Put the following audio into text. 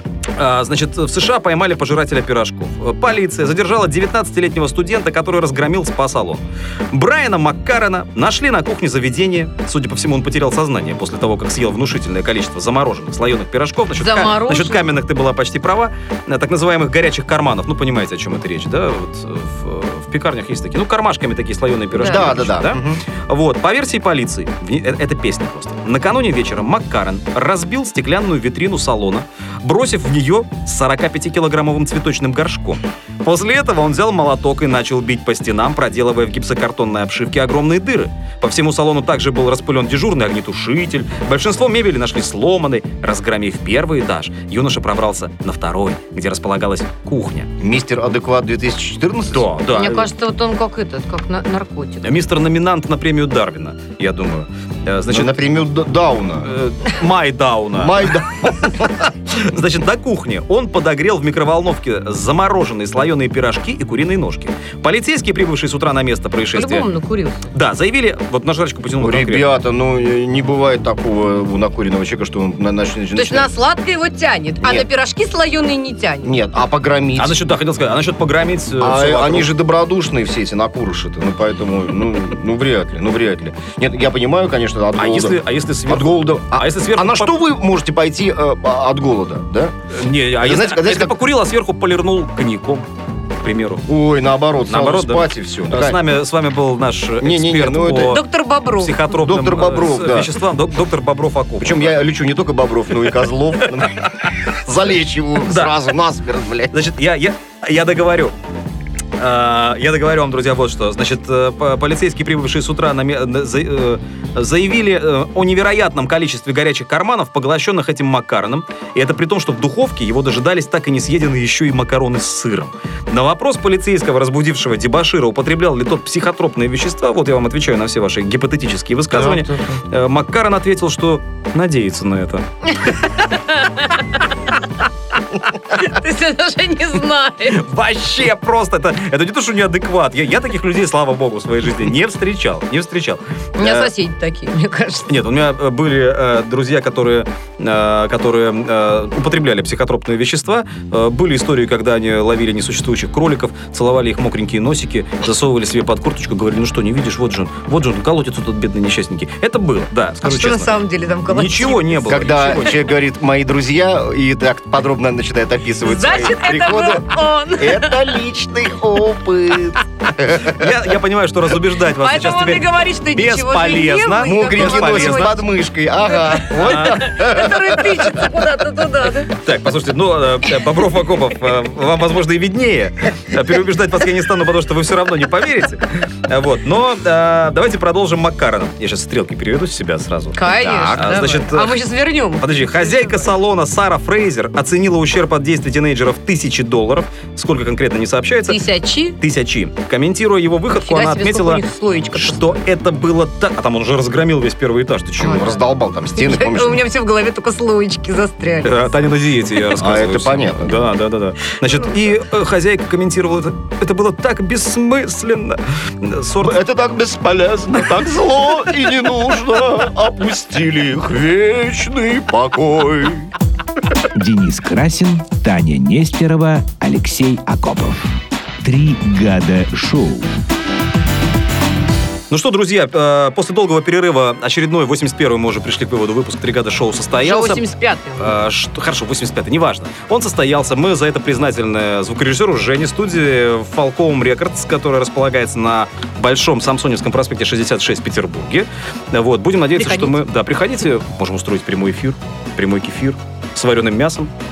А, Значит, в США поймали пожирателя пирожков. Полиция задержала 19-летнего студента, который разгромил спа-салон. Брайана Маккарена нашли на кухне заведения. Судя по всему, он потерял сознание после того, как съел внушительное количество замороженных слоеных пирожков. Насчет, ка- Замороженных? насчет каменных ты была почти права. Э, Так называемых горячих карманов. Ну, понимаете, о чем это речь, да? Вот э, в, в пекарнях есть такие. Ну, кармашками такие слоеные пирожки. Да, да, обычно, да. Мгм. вот, по версии полиции, в- э- это песня просто. Накануне вечером Маккарен разбил стеклянную витрину салона, бросив в нее 45-килограммовым цветочным горшком. После этого он взял молоток и начал бить по стенам, проделывая в гипсокартонной обшивке огромные дыры. По всему салону также был распылен дежурный огнетушитель. Большинство мебели нашли сломанной. Разгромив первый этаж, юноша пробрался на второй, где располагалась кухня. Мистер Адекват 2014? да. Мне кажется, вот он как этот, как на- наркотик. Мистер номинант на премию Дарвина, я Ну, думаю. Э, Значит, Э, Значит, например, Д- Дауна. Майдауна. Майдан. Значит, на кухне он подогрел в микроволновке замороженные слоеные пирожки и куриные ножки. Полицейские, прибывшие с утра на место происшествия, По-любому накурился. да, заявили, вот на жрачку потянул конкретно. Ребята, ну э, не бывает такого у накуренного человека, что он на- нач- То есть на начинает- сладкое его тянет, а на Нет. пирожки слоеные не тянет. Нет, а погромить. А насчет, да, хотел сказать, а насчет погромить э, А всё вокруг? они же добродушные все эти накурыши-то, ну поэтому, ну, ну вряд ли, ну вряд ли. Нет, я понимаю, конечно, от А голода. если, а если сверху... От голода. А, если сверху... А на по- что вы можете пойти э, а- от голода, да? Не, а Вы если, знаете, а если как- покурил, а сверху полирнул коньяком, к примеру. Ой, наоборот, сразу Наоборот, да. спать и все. С нами, с вами был наш э, эксперт Не-не-не, ну это- по Доктор Бобров. психотропным Доктор э, Бобров, с- да. веществам, док- доктор Бобров Акопов. Причем я лечу не только Бобров, но и Козлов. Залечь его Да. сразу насмерть, блядь. Значит, я, я, я договорю. А, Я договорю вам, друзья, вот что. Значит, э, по- полицейские, прибывшие с утра, на ме- на- за- э, заявили э, о невероятном количестве горячих карманов, поглощенных этим макароном. И это при том, что в духовке его дожидались так и не съедены еще и макароны с сыром. На вопрос полицейского, разбудившего дебашира, употреблял ли тот психотропные вещества, вот я вам отвечаю на все ваши гипотетические высказывания, э, Макарон ответил, что надеется на это. Ты всё даже не Э. знаешь. Вообще просто это, это не то, что неадекват. Я, я таких людей, слава богу, в своей жизни не встречал. Не встречал. У меня Э, соседи такие, мне кажется. Нет, у меня э, были э, друзья, которые, э, которые э, употребляли психотропные вещества. Э, были истории, когда они ловили несуществующих кроликов, целовали их мокренькие носики, засовывали себе под курточку, говорили, ну что, не видишь, вот же он, вот же он, колотится тут бедные несчастники. Это было, да, А скажу что на честно. самом деле там колотилось? Ничего не было. Когда ничего не человек говорит «мои друзья» и так подробно начинает описывать свои Значит, это приходы, был он. это личный опыт. было. Я, я понимаю, что разубеждать вас сейчас Поэтому он и теперь говорит, что ничего же не бесполезно. было, и Мокренький какого носик с Бесполезно. чего, подмышкой, ага. Вот так. Который тычется куда-то туда. да? Так, послушайте, ну, э, Бобров Акопов, э, вам, возможно, и виднее. Э, Переубеждать вас я не стану, потому что вы все равно не поверите. Э, Вот, но э, давайте продолжим Макарона. Я сейчас стрелки переведу с себя сразу. Конечно. Так, а, давай. значит, э, А мы сейчас вернем. Подожди, хозяйка салона Сара Фрейзер оценила ущерб от действий тинейджеров тысячи долларов. Сколько конкретно не сообщается. Тысячи. Тысячи. Комментируя его выходку, Фига она себе, сколько у отметила, них слоечка. что это было так... А там он уже разгромил весь первый этаж, ты чего? А, Ну, Раздолбал там стены, помнишь? У меня все в голове только слоечки застряли. Э, Таня на диете, я рассказываю. А, это всем. понятно. Да, да, да, да. Значит, и э, хозяйка комментировала это. Это было так бессмысленно. Сорт... Это так бесполезно, так зло и не нужно. Опустили их в вечный покой. Денис Красин, Таня Нестерова, Алексей Акопов. Три гада шоу. Ну что, друзья, э, после долгого перерыва очередной 81-й мы уже пришли к выводу выпуск «Три года шоу» Уже состоялся. 85-м. Э, что- хорошо, 85-й, неважно. Он состоялся. Мы за это признательны звукорежиссеру Жене студии Falcom Records, которая располагается на Большом Самсоневском проспекте 66 в Петербурге. Э, Вот, будем надеяться, что мы... Да, приходите, можем устроить прямой эфир, прямой кефир с вареным мясом.